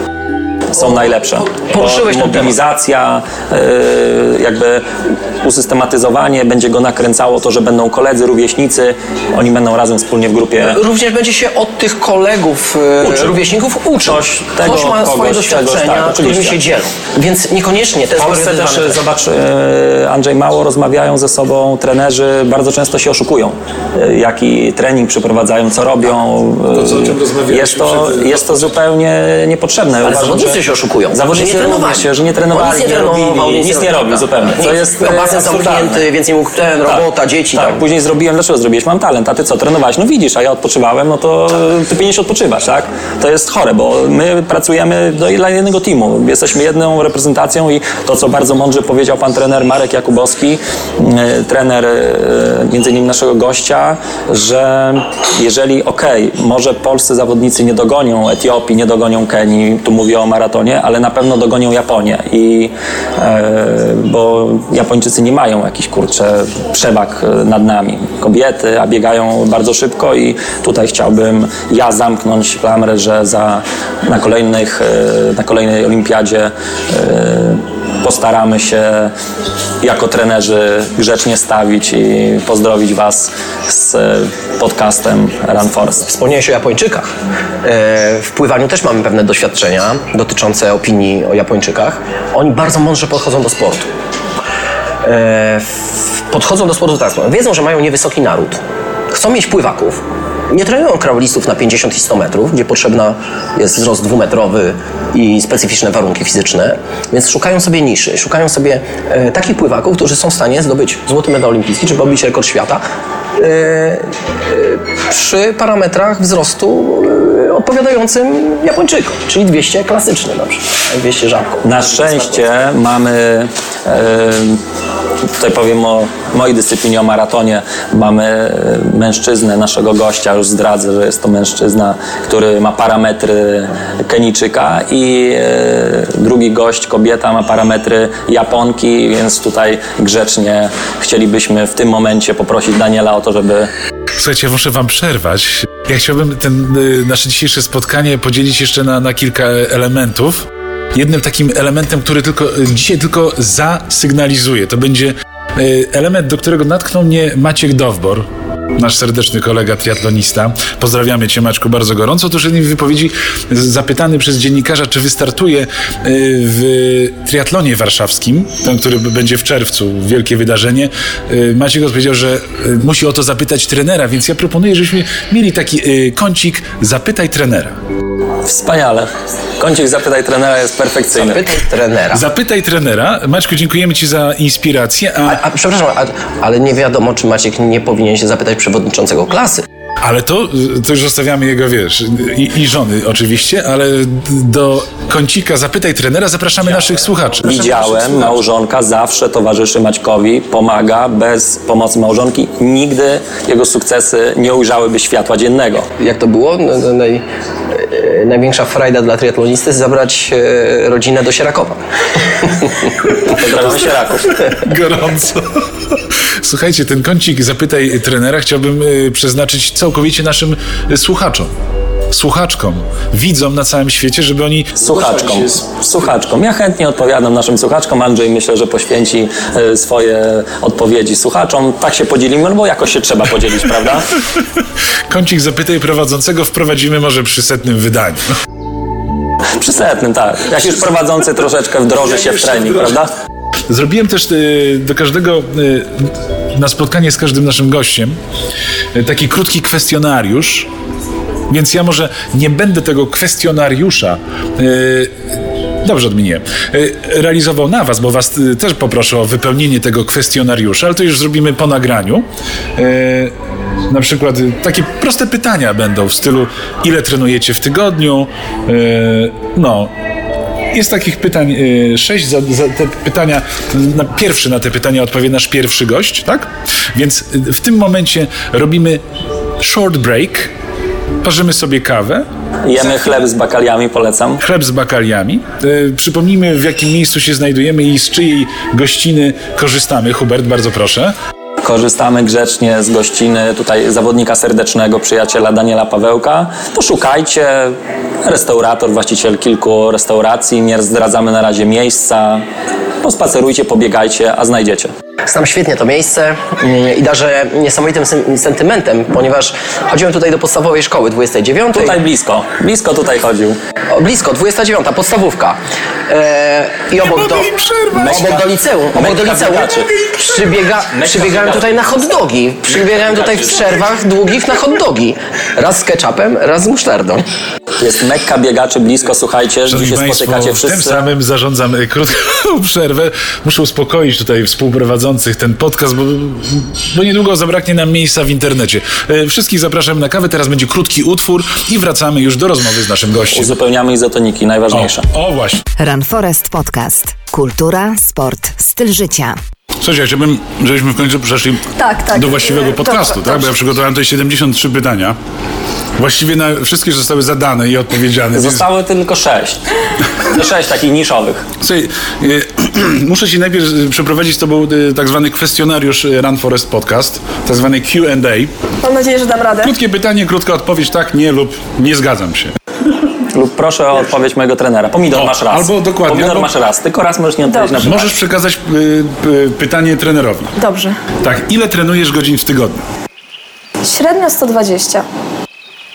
są najlepsze. poruszyłeś ten temat. Mobilizacja, yy, jakby usystematyzowanie będzie go nakręcało to, że będą koledzy, rówieśnicy, oni będą razem wspólnie w grupie Również będzie się od tych kolegów, e, Uczył. rówieśników uczył. Coś tego, Ktoś ma swoje kogoś, doświadczenia, czegoś, tak, którymi się dzielą. Więc niekoniecznie te W Polsce też, speryodyzowane zobacz, e, Andrzej Mało rozmawiają ze sobą, trenerzy bardzo często się oszukują. E, Jaki trening przeprowadzają, co robią. To, co o czym E, rozmawialiśmy Jest to, jest to zupełnie niepotrzebne. Ale Uważam, zawodnicy że- się oszukują. że Zawodnicy nie trenowali. się, że nie On trenowali, nic nie nie trenował, robili, nic nie robił tak. zupełnie. Co jest No, e, basen zamknięty, więc nie mógł ten, robota, dzieci Tak, tam. później zrobiłem, dlaczego zrobiłeś? Mam talent, a ty co, trenowałeś? No widzisz, a ja odpoczywałem, no to ty powinieneś odpoczywać, tak? To jest chore, bo my pracujemy do, dla jednego teamu. Jesteśmy jedną reprezentacją i to, co bardzo mądrze powiedział pan trener Marek Jakubowski, e, trener e, między innymi naszego gościa, że jeżeli, okej, może polscy zawodnicy nie dogonią Etiopii, nie dogonią Kenii, tu mówię o maratonie, ale na pewno dogonią Japonię i e, bo Japończycy nie mają jakichś kurczę przewag e, nad nami. Kobiety, a biegają bardzo szybko i tutaj chciałbym ja zamknąć klamrę, że za, na, kolejnych, e, na kolejnej olimpiadzie postaramy się jako trenerzy grzecznie stawić i pozdrowić Was z podcastem Run Forest. Wspomniałeś o Japończykach. E, W pływaniu też mamy pewne doświadczenia dotyczące opinii o Japończykach. Oni bardzo mądrze podchodzą do sportu. E, Podchodzą do sportu tak, wiedzą, że mają niewysoki naród. Chcą mieć pływaków. Nie trenują kraulistów na 50 i 100 metrów, gdzie potrzebna jest wzrost dwumetrowy i specyficzne warunki fizyczne, więc szukają sobie niszy, szukają sobie e, takich pływaków, którzy są w stanie zdobyć złoty medal olimpijski czy pobić rekord świata e, e, przy parametrach wzrostu e, odpowiadającym Japończykom, czyli 200 klasyczny na przykład, 200 rzadko. Na szczęście mamy, e, tutaj powiem o mojej dyscyplinie, o maratonie, mamy e, mężczyznę, naszego gościa, już zdradzę, że jest to mężczyzna, który ma parametry Kenijczyka i e, drugi gość, kobieta, ma parametry Japonki, więc tutaj grzecznie chcielibyśmy w tym momencie poprosić Daniela o to, żeby Słuchajcie, muszę wam przerwać. Ja chciałbym ten, y, nasze dzisiejsze spotkanie podzielić jeszcze na, na kilka elementów. Jednym takim elementem, który tylko, y, dzisiaj tylko zasygnalizuje, to będzie y, element, do którego natknął mnie Maciek Dowbor, nasz serdeczny kolega triatlonista. Pozdrawiamy Cię Maćku bardzo gorąco. Otóż jednej wypowiedzi zapytany przez dziennikarza, czy wystartuje y, w triatlonie warszawskim, ten, który będzie w czerwcu, wielkie wydarzenie, y, Maciek odpowiedział, że y, musi o to zapytać trenera, więc ja proponuję, żebyśmy mieli taki kącik zapytaj trenera. Wspaniale. Kącik Zapytaj Trenera jest perfekcyjny. Pytaj trenera. Zapytaj trenera. Maćku, dziękujemy Ci za inspirację, a, A, a przepraszam, a, ale nie wiadomo, czy Maciek nie powinien się zapytać przewodniczącego klasy. ale to, to już zostawiamy jego, wiesz, i, i żony oczywiście, ale do kącika zapytaj trenera zapraszamy naszych słuchaczy. Widziałem, małżonka zawsze towarzyszy Maćkowi, pomaga. Bez pomocy małżonki nigdy jego sukcesy nie ujrzałyby światła dziennego. Jak to było? No, no, Naj, e, największa frajda dla triatlonisty jest zabrać e, rodzinę do Sierakowa. Pozdrawiam się Raków. Gorąco. Słuchajcie, ten kącik zapytaj trenera chciałbym y, przeznaczyć całkowicie naszym słuchaczom. Słuchaczkom, widzom na całym świecie, żeby oni Słuchaczkom. Słuchaczkom. Ja chętnie odpowiadam naszym słuchaczkom. Andrzej myślę, że poświęci e, swoje odpowiedzi słuchaczom. Tak się podzielimy, no bo jakoś się trzeba podzielić, prawda? kącik zapytaj prowadzącego wprowadzimy może przy setnym wydaniu. Przy setnym, tak. Jak już prowadzący troszeczkę wdroży się w trening, prawda? Zrobiłem też y, do każdego, y, na spotkanie z każdym naszym gościem, taki krótki kwestionariusz. Więc ja może nie będę tego kwestionariusza. y, Dobrze odmieniłem. y, Realizował na Was, bo Was y, też poproszę o wypełnienie tego kwestionariusza, ale to już zrobimy po nagraniu. Na przykład takie proste pytania będą w stylu: ile trenujecie w tygodniu? No, jest takich pytań sześć. Za, za te pytania, na, pierwszy na te pytania odpowie nasz pierwszy gość, tak? Więc w tym momencie robimy short break, parzymy sobie kawę, Jemy chleb z bakaliami, polecam. chleb z bakaliami. Y, przypomnijmy, w jakim miejscu się znajdujemy i z czyjej gościny korzystamy. Hubert, bardzo proszę. Korzystamy grzecznie z gościny tutaj zawodnika serdecznego, przyjaciela Daniela Pawełka. Poszukajcie. Restaurator, właściciel kilku restauracji. Nie zdradzamy na razie miejsca. Pospacerujcie, pobiegajcie, a znajdziecie. Znam świetnie to miejsce mm, i darzę niesamowitym sentymentem, ponieważ chodziłem tutaj do podstawowej szkoły 29. Tutaj blisko. Blisko tutaj chodził. O, blisko, 29, podstawówka. E, I obok do, obok do liceum, obok do liceum przybiega, przybiegałem tutaj na hot dogi. Przybiegałem tutaj w przerwach długich na hot dogi. Raz z ketchupem, raz z musztardą. Jest Mekka biegaczy blisko, słuchajcie, Szanowni gdzie się Państwo, spotykacie tym wszyscy. samym zarządzam krótką przerwę. Muszę uspokoić tutaj współprowadzących ten podcast, bo, bo niedługo zabraknie nam miejsca w internecie. Y, Wszystkich zapraszam na kawę. Teraz będzie krótki utwór i wracamy już do rozmowy z naszym gościem. Uzupełniamy izotoniki, najważniejsze. O, o właśnie. Run Forest Podcast. Kultura, sport, styl życia. Słuchajcie, ja chciałbym, żebyśmy w końcu przeszli Tak, tak. do właściwego E, podcastu, dobrze, tak? Bo ja przygotowałem tutaj 73 pytania. Właściwie na, wszystkie zostały zadane i odpowiedziane. więc- Zostały tylko sześć. Sześć takich niszowych. Słuchaj, y, muszę ci najpierw y, przeprowadzić z tobą y, tak zwany kwestionariusz Run Forest Podcast, tak zwany Q&A. Mam nadzieję, że dam radę. Krótkie pytanie, krótka odpowiedź, tak, nie lub nie zgadzam się. Lub proszę o odpowiedź mojego trenera. Pomidor O, masz raz. albo dokładnie, Pomidor albo- masz raz. Tylko raz możesz nie odpowiedzieć na pytanie. Możesz przekazać y, y, pytanie trenerowi. Dobrze. Tak, ile trenujesz godzin w tygodniu? Średnio 120.